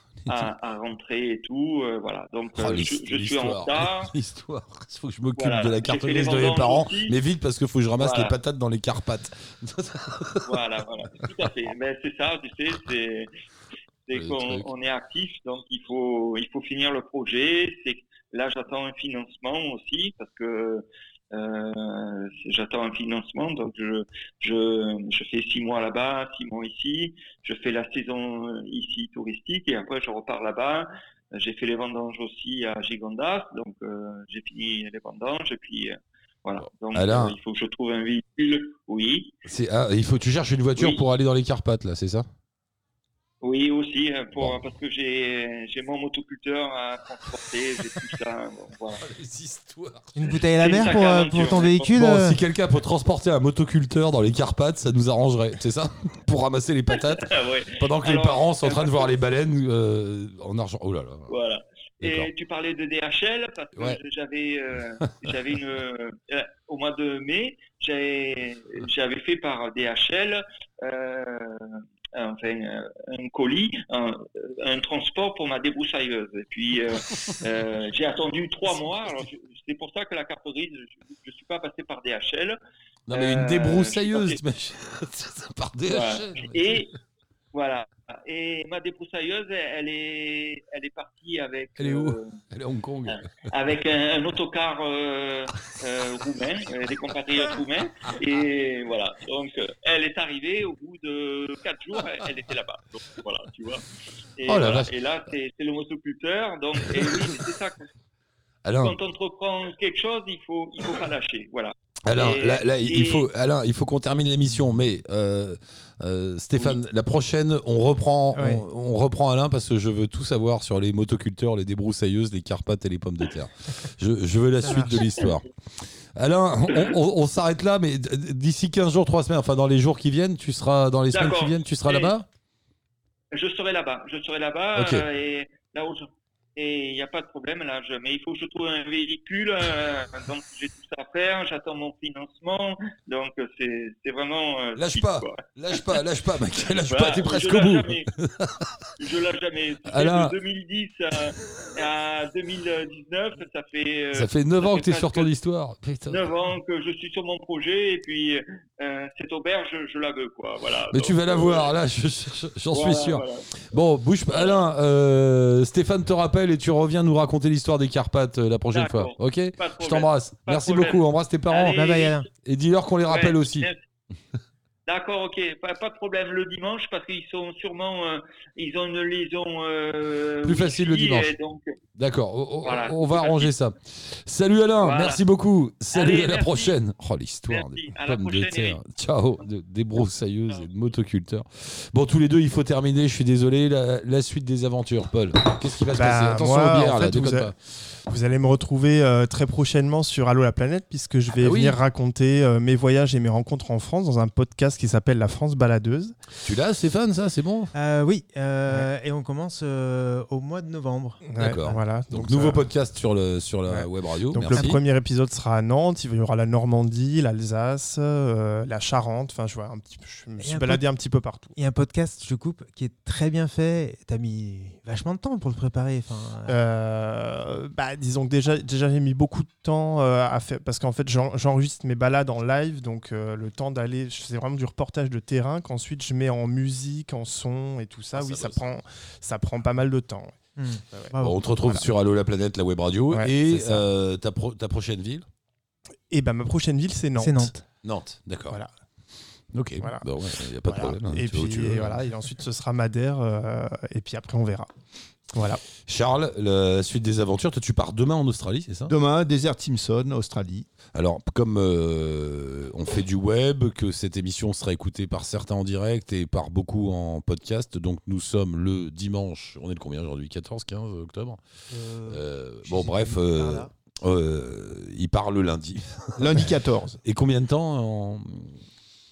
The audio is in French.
à, à rentrer et tout, euh, voilà. Donc Oh, euh, je, suis en retard. L'histoire. Il faut que je m'occupe Voilà, de la carte grise de mes parents, aussi. mais vite parce qu'il faut que je ramasse Voilà. les patates dans les Carpates. voilà, voilà, tout à fait. Mais c'est ça, tu sais, c'est, qu'on on est actif, donc il faut, il faut finir le projet. C'est là, j'attends un financement aussi parce que j'attends un financement, donc je, je, je fais six mois là-bas, six mois ici. Je fais la saison euh, ici touristique et après je repars là-bas. J'ai fait les vendanges aussi à Gigondas, donc euh, j'ai fini les vendanges et puis euh, voilà. Donc Alain. euh, il faut que je trouve un véhicule. Oui. C'est- ah, il faut tu cherches une voiture Oui. pour aller dans les Carpates là, c'est ça? Oui, aussi, euh, pour, parce que j'ai j'ai mon motoculteur à transporter, j'ai tout ça. bon, voilà. Les histoires. Une bouteille à la mer pour, euh, pour ton véhicule Bon, euh, si quelqu'un peut transporter un motoculteur dans les Carpates, ça nous arrangerait, c'est ça Pour ramasser les patates Ah ouais. pendant que les parents sont en train de euh, voir les baleines euh, en argent. Oh là là. Voilà. Et tu parlais de DHL parce que Ouais. j'avais euh, j'avais une euh, au mois de mai j'avais j'avais fait par DHL euh, enfin euh, un colis un, un transport pour ma débroussailleuse et puis euh, euh, j'ai attendu trois mois c'est pour ça que la carte grise je, je suis pas passé par DHL Non mais une Euh, débroussailleuse, part Voilà. DHL. Et voilà. Et ma débroussailleuse, elle est, elle est partie avec. Elle est où? euh, Elle est à Hong Kong. avec un, un autocar euh, euh, roumain, euh, des compatriotes roumains. Et voilà. Donc, euh, elle est arrivée au bout de quatre jours, elle, était là-bas. Donc, voilà, tu vois. Et, Oh la voilà. Et là, c'est le motoculteur. Donc, et oui, c'est ça. Quand on entreprend quelque chose, il faut, il faut pas lâcher. Voilà. Alain, Et- là, là, il faut, Alain, il faut qu'on termine l'émission, mais euh, euh, Stéphane, la prochaine, on reprend, on, on reprend Alain parce que je veux tout savoir sur les motoculteurs, les débroussailleuses, les Carpates et les pommes de terre. Je, je veux la suite de l'histoire. Alain, on, on- on s'arrête là, mais d'ici 15 jours, 3 semaines, enfin dans les jours qui viennent, tu seras dans les semaines qui viennent, tu seras là-bas? Je serai là-bas. Je serai là-bas. Euh, et là où je- Et il n'y a pas de problème là. Je... Mais il faut que je trouve un véhicule. euh, donc j'ai tout ça à faire. J'attends mon financement. Donc euh, c'est vraiment. euh, Lâche pas, lâche pas, lâche pas, mec, lâche Voilà, pas, t'es je presque au bout. jamais. Je lâche jamais. Sais, Alain. De 2010 à, à 2019, ça fait. euh, Ça fait 9 ans que t'es sur ton histoire. Putain. 9 ans que je suis sur mon projet et puis euh, cette auberge, je, je la veux quoi. Voilà. Mais tu vas la euh, voir, là, je- je- j'en voilà, suis sûr. voilà. Bon, bouge pas. Alain, euh, Stéphane te rappelle et tu reviens nous raconter l'histoire des Carpates la prochaine fois. Ok Je t'embrasse. Merci beaucoup. Embrasse tes parents. Allez. Bye bye Alain. Et dis-leur qu'on les rappelle Ouais, aussi. D'accord, ok, pas, pas de problème le dimanche parce qu'ils sont sûrement, euh, ils ont une liaison euh, Plus facile le dimanche. donc, D'accord, on, on- Voilà, on va arranger ça. Salut Alain, Voilà. merci beaucoup. Salut, Allez, à la merci. prochaine. Oh, l'histoire des à pommes de terre. Eric. Ciao, de- des broussailleuses et de motoculteurs. Bon, tous les deux, il faut terminer. Je suis désolé. La, la suite des aventures, Paul. Qu'est-ce qui va se Bah, passer? Attention moi, aux bières, en là, fait, déconne vous, a- pas. vous allez me retrouver euh, très prochainement sur Allo la planète puisque je vais Ah oui. venir raconter euh, mes voyages et mes rencontres en France dans un podcast qui s'appelle La France baladeuse. Tu l'as, Stéphane, ça, c'est bon? Euh, oui, euh, et on commence euh, au mois de novembre. Ouais, D'accord. Voilà. Donc, Donc, nouveau ça- podcast sur, le, sur la Ouais. web radio. Donc Merci. le premier épisode sera à Nantes, il y aura la Normandie, l'Alsace, euh, la Charente. Enfin, je vois un petit, je me Et suis un baladé un petit peu partout. Il y a un podcast, je coupe, qui est très bien fait. T'as mis vachement de temps pour le préparer. Enfin, Euh, bah, disons que déjà, déjà j'ai mis beaucoup de temps euh, à faire parce qu'en fait j'en- j'enregistre mes balades en live, donc euh, le temps d'aller, c'est vraiment du reportage de terrain qu'ensuite je mets en musique, en son et tout ça. Ah, oui, ça prend, ça prend pas mal de temps. hmm, ouais. Bon, on te retrouve Voilà. sur Allo la planète, la web radio. Ouais, et euh, ta, pro- ta prochaine ville? Et ben ma prochaine ville c'est Nantes. C'est Nantes. Nantes, d'accord. Voilà. Ok, Voilà. il n'y a pas Voilà. de problème. hein, et puis tu veux. voilà, et ensuite ce sera Madère, euh, et puis après on verra. Voilà. Charles, la suite des aventures, toi tu pars demain en Australie, c'est ça? Demain, Desert Simpson, Australie. Alors, comme euh, on fait du web, que cette émission sera écoutée par certains en direct et par beaucoup en podcast, donc nous sommes le dimanche, on est le combien aujourd'hui? 14, 15 octobre? Euh, Bon, bref, euh, euh, il part le lundi. Lundi 14. Et combien de temps en-